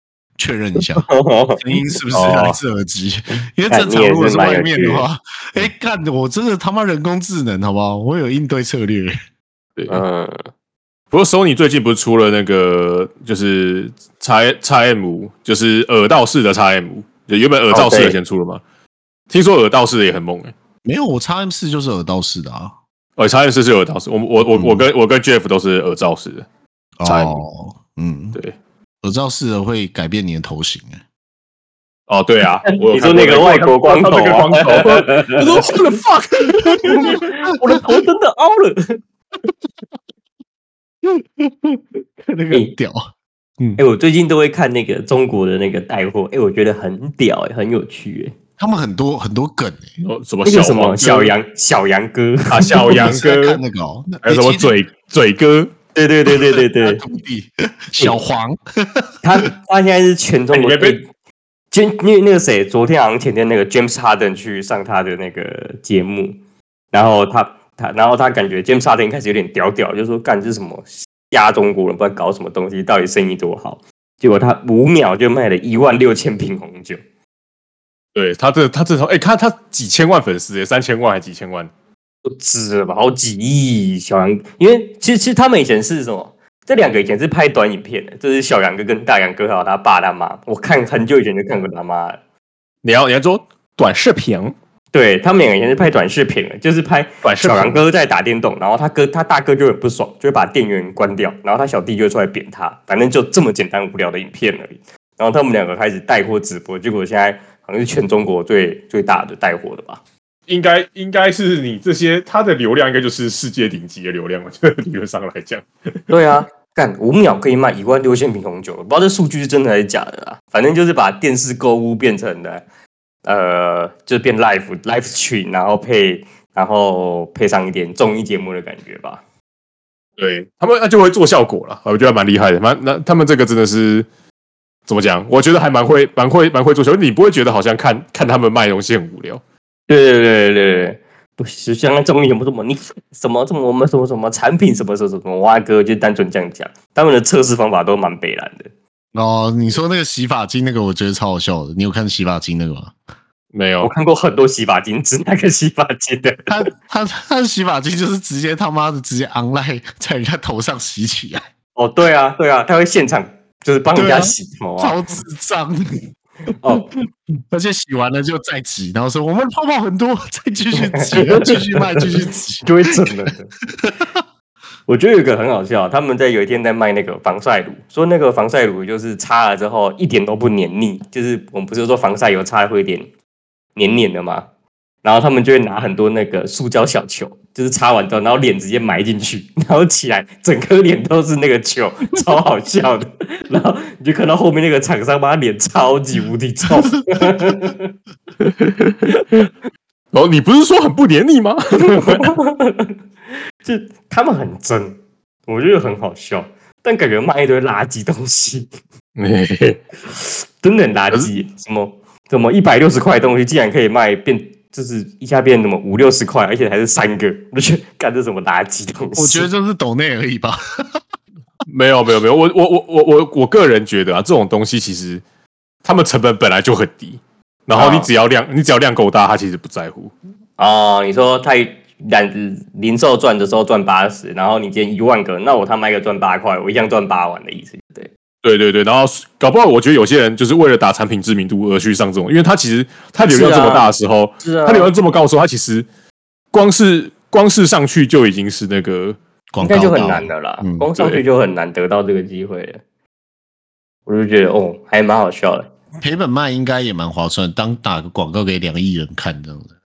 确认 一下声音是不是哦来自耳机。因为正常如果是外面的话，哎，干我真的他妈人工智能好不好？我有应对策略。对，嗯，不过 Sony 最近不是出了那个就是 X X M 五，就是耳道式的 X M 五，就原本耳罩式的对先出了嘛。听说耳道式的也很猛诶、欸，没有，我叉 M 四就是耳道式的啊。哦，X M 四是有耳道式，我我我嗯我跟我跟 Jeff 都是耳罩式的。叉 M 哦，嗯，对，耳罩式的会改变你的头型哎。哦，对 啊，我有你看说那个过外国光 头我看到那个光头，啊，我说 What the fuck？ 我的头真的凹了。 个那很很屌，哎、我最近都会看那个中国的那个带货，哎、我觉得很屌、哎，很有趣、哎，他们很多很多梗欸诶、哦什么那个什黄么哥小杨小杨哥， 啊，小我杨每次在哥看，那个哦，那还有什么嘴嘴哥，对对对对对对，徒弟 小黄，他他现在是全中国哎你没被最。就那那个谁，昨天好像前天那个 James Harden 去上他的那个节目，然后他他然后他感觉 James Harden 一开始有点屌屌，就说干这是什么压中国人，不知道搞什么东西，到底生意多好。结果他五秒就卖了一万六千瓶红酒，对他这他这从哎，他他几千万粉丝耶，三千万还几千万，不止了吧，好几亿小杨。因为其实其实他们以前是什么？这两个以前是拍短影片的，这是小杨哥跟大杨哥还有他爸他妈。我看很久以前就看过他妈了。你要你要做短视频，对他们两个以前是拍短视频的，就是拍短视频小杨哥在打电动，然后他哥他大哥就很不爽，就会把电源关掉，然后他小弟就会出来扁他，反正就这么简单无聊的影片而已。然后他们两个开始带货直播，结果现在好像是全中国最最大的带货的吧？应该应该是你这些他的流量应该就是世界顶级的流量，我觉得理论上来讲，对啊，干五秒可以卖一万六千瓶红酒，我不知道这数据是真的还是假的啊。反正就是把电视购物变成了呃，就变 live live stream，然后配然后配上一点综艺节目的感觉吧。对他们那就会做效果了，我觉得蛮厉害的，蛮那他们这个真的是。怎么讲？我觉得还蛮会、蛮会、蛮会做效果。你不会觉得好像看看他们卖东西很无聊？对对对对对对，不是像那综艺什么什么，你什么什么我们什么什么产品什么什么什么，蛙哥就单纯这样讲，他们的测试方法都蛮北蓝的。哦，你说那个洗发精那个，我觉得超好笑的。你有看洗发精那个吗？没有我，看过很多洗发精，只那个洗发精的，他他他的洗发精就是直接他妈的直接 online 在人家头上洗起来，哦，对啊对啊，他会现场就是帮人对家啊洗头啊，超智障 的。哦，而且洗完了就再挤，然后说我们泡泡很多，再继续挤， 然后继续卖，继续 挤。就会整人的。我觉得有一个很好笑，他们在有一天在卖那个防晒乳，说那个防晒乳就是擦了之后一点都不黏腻，就是我们不是说防晒油擦会有点黏黏的吗？然后他们就会拿很多那个塑胶小球，就是擦完之后，然后脸直接埋进去， 然后起来整颗脸都是那个球， 超好笑的。 然后你就看到后面那个厂商把他脸超级无敌臭， 然后哦你不是说很不黏腻吗？ 就他们很真，我觉得很好笑，但感觉卖一堆垃圾东西，真的很垃圾。什么什么一百六十块的东西，竟然可以卖变，就是一下变什么五六十块，而且还是三个，我就觉得干这什么垃圾东西。我觉得就是抖内而已吧。没有没有没有，我我我我我我个人觉得啊，这种东西其实他们成本本来就很低，然后啊你只要量、你只要量够大，他其实不在乎。哦，你说太零零售赚的时候赚八十，然后你今天一万个，那我他妈一个赚八块，我一样赚八万的意思，对。对对对，然后搞不好我觉得有些人就是为了打产品知名度而去上这种，因为他其实他流量是这啊么大的时候，是啊他流量这么高的时候，他其实光是光是上去就已经是那个广应告该就很到难的啦，嗯光上去对就很难得到这个机会了。我就觉得哦，还蛮好笑的， 赔本卖应该也蛮划算，当打个广告给两亿人看这样子。